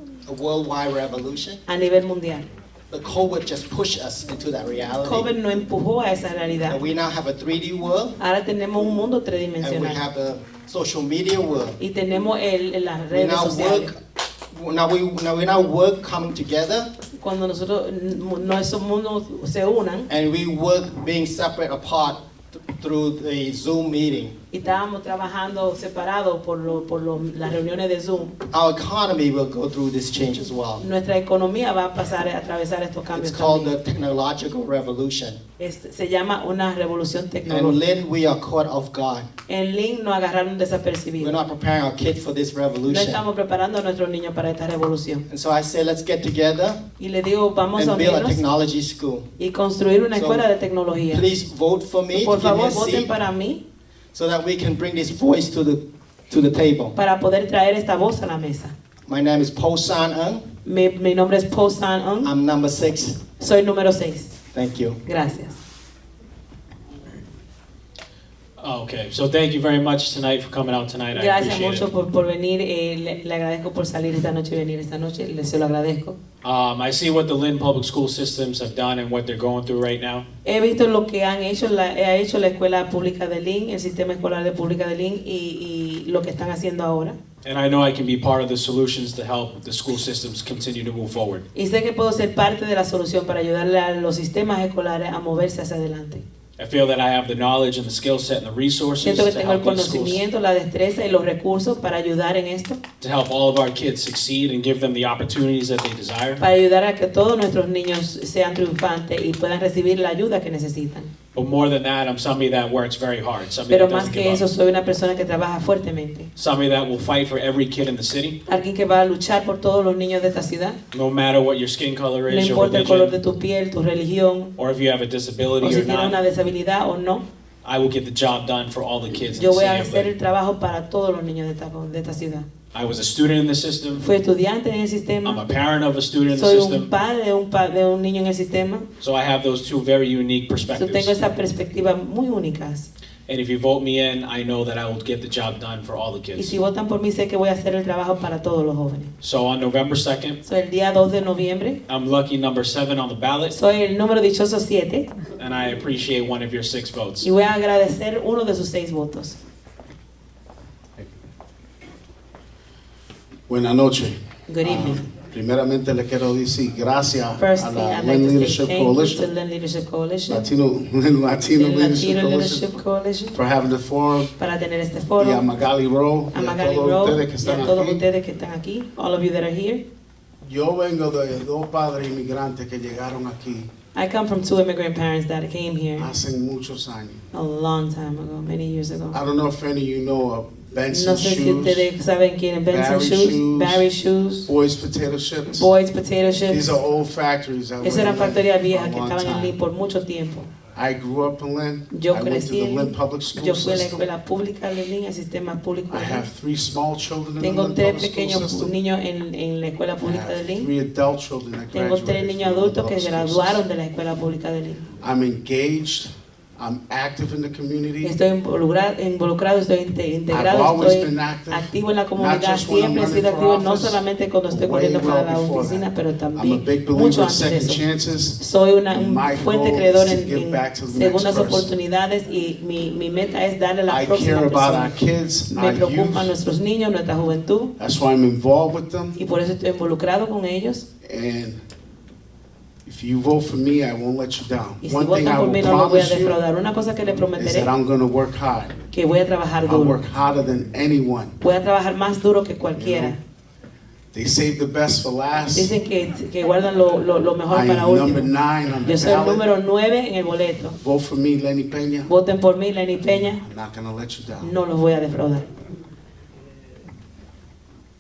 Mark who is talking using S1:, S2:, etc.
S1: a worldwide revolution.
S2: a nivel mundial.
S1: The COVID just pushed us into that reality.
S2: COVID nos empujó a esa realidad.
S1: And we now have a 3D world,
S2: Ahora tenemos un mundo
S1: and we
S2: tridimensional
S1: have a social media world.
S2: y tenemos el, el- las
S1: We
S2: redes
S1: now
S2: sociales.
S1: work. Now we now we now work coming together,
S2: Cuando nosotros mm, nuestros mundos se unan
S1: and we work being separate apart th- through the Zoom meeting.
S2: y estábamos trabajando separados por, lo- por lo- las reuniones de Zoom,
S1: Our economy will go through this change as well.
S2: nuestra economía va a pasar a atravesar estos
S1: It's
S2: cambios.
S1: called
S2: también.
S1: the technological revolution.
S2: Es- se llama una revolución
S1: And
S2: tecnológica.
S1: Lynn, we are caught off guard.
S2: En Link nos agarraron
S1: We're
S2: desapercibidos.
S1: not preparing our kids for this
S2: No
S1: revolution.
S2: estamos preparando a nuestros niños para esta revolución.
S1: And so I say, let's get together
S2: Y le digo, vamos a
S1: and build a
S2: unirnos
S1: technology school.
S2: y construir una
S1: So,
S2: escuela de tecnología.
S1: Please vote for me to
S2: Por
S1: give me a
S2: favor, voten
S1: seat
S2: para mí
S1: so that we can bring this voice to the, to the table.
S2: para poder traer esta voz a la mesa.
S1: My name is Paul San Ung.
S2: Mi, mi nombre es Paul San Eun.
S1: I'm number six.
S2: Soy número 6.
S1: Thank you.
S2: Gracias.
S3: Okay, so thank you very much tonight for coming out tonight. I
S2: Gracias
S3: appreciate
S2: mucho
S3: it.
S2: por, por venir. eh, le, le agradezco por salir esta noche y venir esta noche. Le, se lo agradezco.
S3: Um, I see what the Lynn Public School Systems have done and what they're going through right now.
S2: He visto lo que han hecho la, ha hecho la escuela pública de Lynn, el sistema escolar de pública de Lynn y, y lo que están haciendo ahora.
S3: And I know I can be part of the solutions to help the school systems continue to move forward.
S2: Y sé que puedo ser parte de la solución para ayudarle a los sistemas escolares a moverse hacia adelante.
S3: I feel that I have the knowledge and the skill set and the resources
S2: Siento que
S3: to
S2: tengo el
S3: help, these schools,
S2: conocimiento, la destreza y los recursos para ayudar en esto,
S3: to help all of our kids succeed and give them the opportunities that they desire.
S2: para ayudar a que todos nuestros niños sean triunfantes y puedan recibir la ayuda que necesitan.
S3: But more than that, I'm somebody that works very hard, somebody
S2: Pero
S3: that
S2: más
S3: doesn't
S2: que
S3: give
S2: eso,
S3: up,
S2: soy una persona que trabaja fuertemente,
S3: somebody that will fight for every kid in the city,
S2: alguien que va a luchar por todos los niños de esta ciudad,
S3: no matter what your skin color
S2: no
S3: is, your
S2: importa el color de
S3: religion,
S2: tu piel, tu religión,
S3: or if you have a
S2: o
S3: disability
S2: si
S3: or
S2: tienes
S3: not.
S2: una deshabilidad o no.
S3: I will get the job done for all the kids in
S2: Yo
S3: the
S2: voy a
S3: city. of
S2: hacer el
S3: Lynn.
S2: trabajo para todos los niños de esta, de esta ciudad.
S3: I was a student in the system.
S2: Fui estudiante en el
S3: I'm a
S2: sistema,
S3: parent of a student in the
S2: soy un
S3: system.
S2: padre de un, pa- de un niño en el sistema,
S3: So I have those two very unique
S2: yo tengo
S3: perspectives.
S2: esas perspectivas muy únicas.
S3: And if you vote me in, I know that I will get the job done for all the
S2: Y
S3: kids.
S2: si votan por mí, sé que voy a hacer el trabajo para todos los jóvenes.
S3: So on November 2nd,
S2: Soy el día 2 de noviembre.
S3: I'm lucky number seven on the ballot,
S2: Soy el número dichoso 7
S3: and I appreciate one of your six votes.
S2: y voy a agradecer uno de sus seis votos.
S4: Buenas noches.
S2: Good evening.
S4: Ah, primeramente le quiero decir gracias
S2: First
S4: a
S2: thing,
S4: la
S2: I'd like
S4: Women
S2: to say
S4: Leadership
S2: thank you to
S4: Coalition,
S2: Lend Leadership Coalition,
S4: Latino, Latino
S2: the
S4: Leadership
S2: Latino Leadership
S4: Coalition,
S2: Coalition,
S4: for having the forum,
S2: para tener este
S4: y a
S2: foro.
S4: Magali Rowe,
S2: A
S4: y a
S2: Magali
S4: todos
S2: Rowe
S4: ustedes que
S2: y
S4: están
S2: a todos
S4: aquí.
S2: ustedes que están aquí, all of you that are here.
S4: Yo vengo de dos padres inmigrantes que llegaron aquí
S2: I come from two immigrant parents that came here
S4: hace muchos años.
S2: a long time ago, many years ago.
S4: I don't know if any of you know of Ah, Benson
S2: No sé si
S4: Shoes,
S2: ustedes saben quién es Benson
S4: Barry
S2: Shoes,
S4: Shoes,
S2: Barry Shoes,
S4: Boys Potato Chips.
S2: Boyd's Potato Chips.
S4: These are old factories. that
S2: Esas
S4: were
S2: eran
S4: in Lynn
S2: factorías
S4: for a
S2: viejas que
S4: long
S2: estaban en
S4: time.
S2: Lee por mucho tiempo.
S4: I grew up in Lynn.
S2: Yo
S4: I went to
S2: crecí
S4: the
S2: en-
S4: Lynn Public School
S2: Yo fui a la
S4: System.
S2: escuela pública de Lynn, el sistema público
S4: I
S2: de
S4: have
S2: Lynn.
S4: three small children in the
S2: Tengo
S4: public
S2: tres
S4: school
S2: pequeños
S4: system.
S2: niños en, en la escuela
S4: I
S2: pública de
S4: have
S2: Lynn.
S4: three adult children that
S2: Tengo tres
S4: graduated
S2: niños
S4: from the
S2: adultos que
S4: public school
S2: graduaron
S4: system.
S2: de la escuela pública de Lynn.
S4: I'm engaged, I'm active in the community.
S2: Estoy involucrado, involucrado estoy inte-
S4: I've
S2: integrado,
S4: always
S2: estoy
S4: been active.
S2: activo en la comunidad.
S4: just when I'm
S2: Siempre he
S4: running
S2: sido
S4: for
S2: activo, no
S4: office,
S2: solamente cuando estoy
S4: way
S2: corriendo para
S4: well
S2: la
S4: before
S2: oficina,
S4: that.
S2: pero
S4: I'm a
S2: también
S4: big
S2: mucho
S4: believer in
S2: antes de
S4: second
S2: eso.
S4: chances.
S2: Soy una, un
S4: My
S2: fuerte
S4: goal
S2: creedor
S4: is to
S2: en,
S4: give
S2: en
S4: back to the next
S2: segundas
S4: person.
S2: oportunidades y mi, mi meta es darle a la
S4: I
S2: próxima
S4: care about our
S2: persona.
S4: kids,
S2: Me
S4: our
S2: preocupan
S4: youth.
S2: nuestros niños, nuestra juventud.
S4: That's why I'm involved with them.
S2: y por eso estoy involucrado con ellos.
S4: And if you vote for me, I won't let you down.
S2: Y si
S4: One thing
S2: votan
S4: I
S2: por mí
S4: will
S2: no los voy a
S4: promise you
S2: defraudar. Una cosa que les
S4: is
S2: prometeré,
S4: that I'm going to work hard.
S2: que voy a trabajar
S4: I'll
S2: duro.
S4: work harder than anyone.
S2: Voy a trabajar más duro que cualquiera.
S4: They save the best for last.
S2: Dicen que, que guardan lo, lo- lo mejor
S4: I
S2: para
S4: am number
S2: último.
S4: nine on the
S2: Yo soy el
S4: ballot.
S2: número 9 en el boleto.
S4: Vote for me, Lenny Peña.
S2: Voten por mí, Lenny Peña.
S4: I'm not gonna let you down.
S2: No los voy a defraudar.